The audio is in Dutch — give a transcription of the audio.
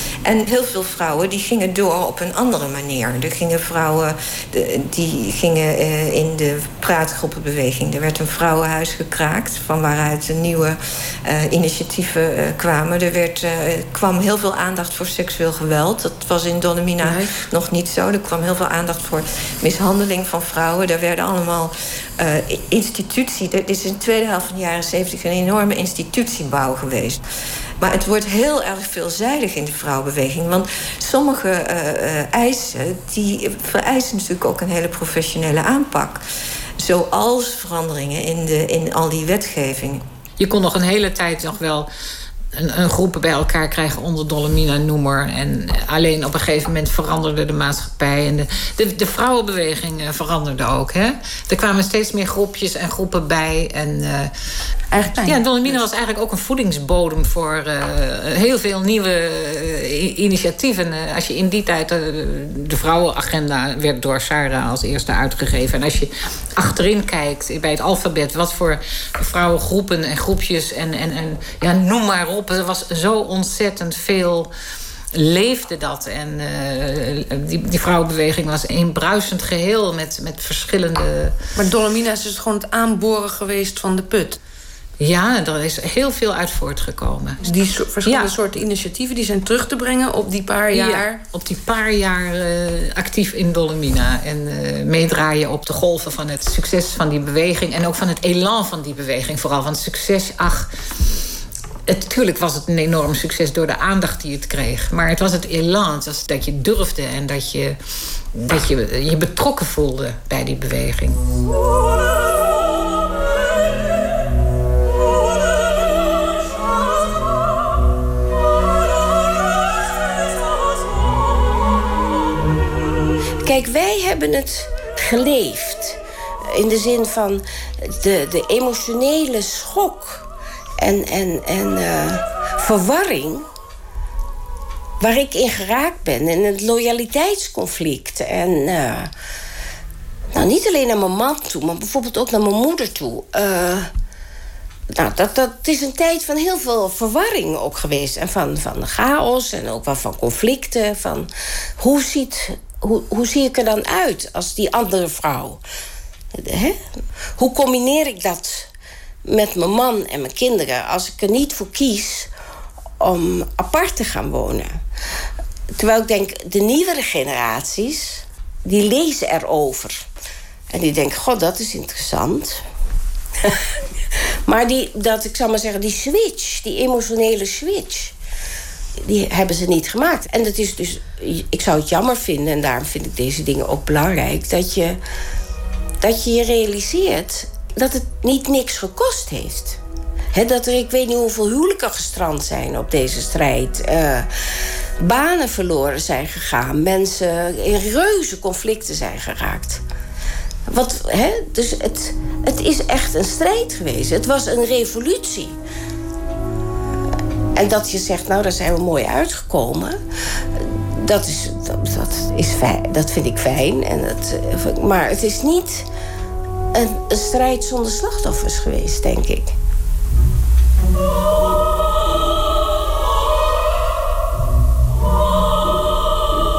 En heel veel vrouwen die gingen door op een andere manier. Er gingen vrouwen die gingen uh, in de praatgroepenbeweging. Er werd een vrouwenhuis gekraakt, van waaruit nieuwe uh, initiatieven kwamen. Er werd, kwam heel veel aandacht voor seksueel geweld. Dat was in Dolomina nee. nog niet zo. Er kwam heel veel aandacht voor mishandeling van vrouwen. Daar werden allemaal uh, institutie. Dit is in de tweede helft van de jaren zeventig een enorme institutiebouw geweest. Maar het wordt heel erg veelzijdig in de vrouwenbeweging. Want sommige uh, eisen die vereisen natuurlijk ook een hele professionele aanpak. Zoals veranderingen in, de, in al die wetgeving. Je kon nog een hele tijd nog wel een, groepen bij elkaar krijgen onder Dolomina-noemer. En alleen op een gegeven moment veranderde de maatschappij. En de, de, de vrouwenbeweging veranderde ook. Hè? Er kwamen steeds meer groepjes en groepen bij. En, uh, eigenlijk, ja, Dolomina was eigenlijk ook een voedingsbodem voor uh, heel veel nieuwe uh, initiatieven. als je in die tijd, de vrouwenagenda werd door Sarah als eerste uitgegeven. En als je achterin kijkt bij het alfabet, wat voor vrouwengroepen en groepjes en, en, en ja, noem maar op op. Er was zo ontzettend veel leefde dat. En uh, die, die vrouwenbeweging was een bruisend geheel met, met verschillende... Maar Dolomina is dus gewoon het aanboren geweest van de put. Ja, er is heel veel uit voortgekomen. Dus die so verschillende ja. soorten initiatieven die zijn terug te brengen op die paar jaar? Ja, op die paar jaar uh, actief in Dolomina. En uh, meedraaien op de golven van het succes van die beweging. En ook van het elan van die beweging. Vooral van het succes, ach Natuurlijk was het een enorm succes door de aandacht die het kreeg. Maar het was het elan, het was dat je durfde en dat je, dat je je betrokken voelde bij die beweging. Kijk, wij hebben het geleefd. In de zin van de, de emotionele schok en, en, en uh, verwarring waar ik in geraakt ben. En het loyaliteitsconflict. En uh, nou, niet alleen naar mijn man toe, maar bijvoorbeeld ook naar mijn moeder toe. Uh, nou, dat, dat is een tijd van heel veel verwarring ook geweest. En van, van chaos en ook wel van conflicten. Van hoe, ziet, hoe, hoe zie ik er dan uit als die andere vrouw? Hoe combineer ik dat met mijn man en mijn kinderen... als ik er niet voor kies om apart te gaan wonen. Terwijl ik denk, de nieuwere generaties... die lezen erover. En die denken, god, dat is interessant. maar die, dat, ik zou maar zeggen, die switch, die emotionele switch... die hebben ze niet gemaakt. En dat is dus, ik zou het jammer vinden... en daarom vind ik deze dingen ook belangrijk... dat je dat je, je realiseert dat het niet niks gekost heeft. dat er, ik weet niet hoeveel huwelijken gestrand zijn op deze strijd. Uh, banen verloren zijn gegaan. Mensen in reuze conflicten zijn geraakt. Wat, dus het, het is echt een strijd geweest. Het was een revolutie. En dat je zegt, nou, daar zijn we mooi uitgekomen. Dat, is, dat, dat, is fijn, dat vind ik fijn. En dat, maar het is niet een, een strijd zonder slachtoffers geweest, denk ik.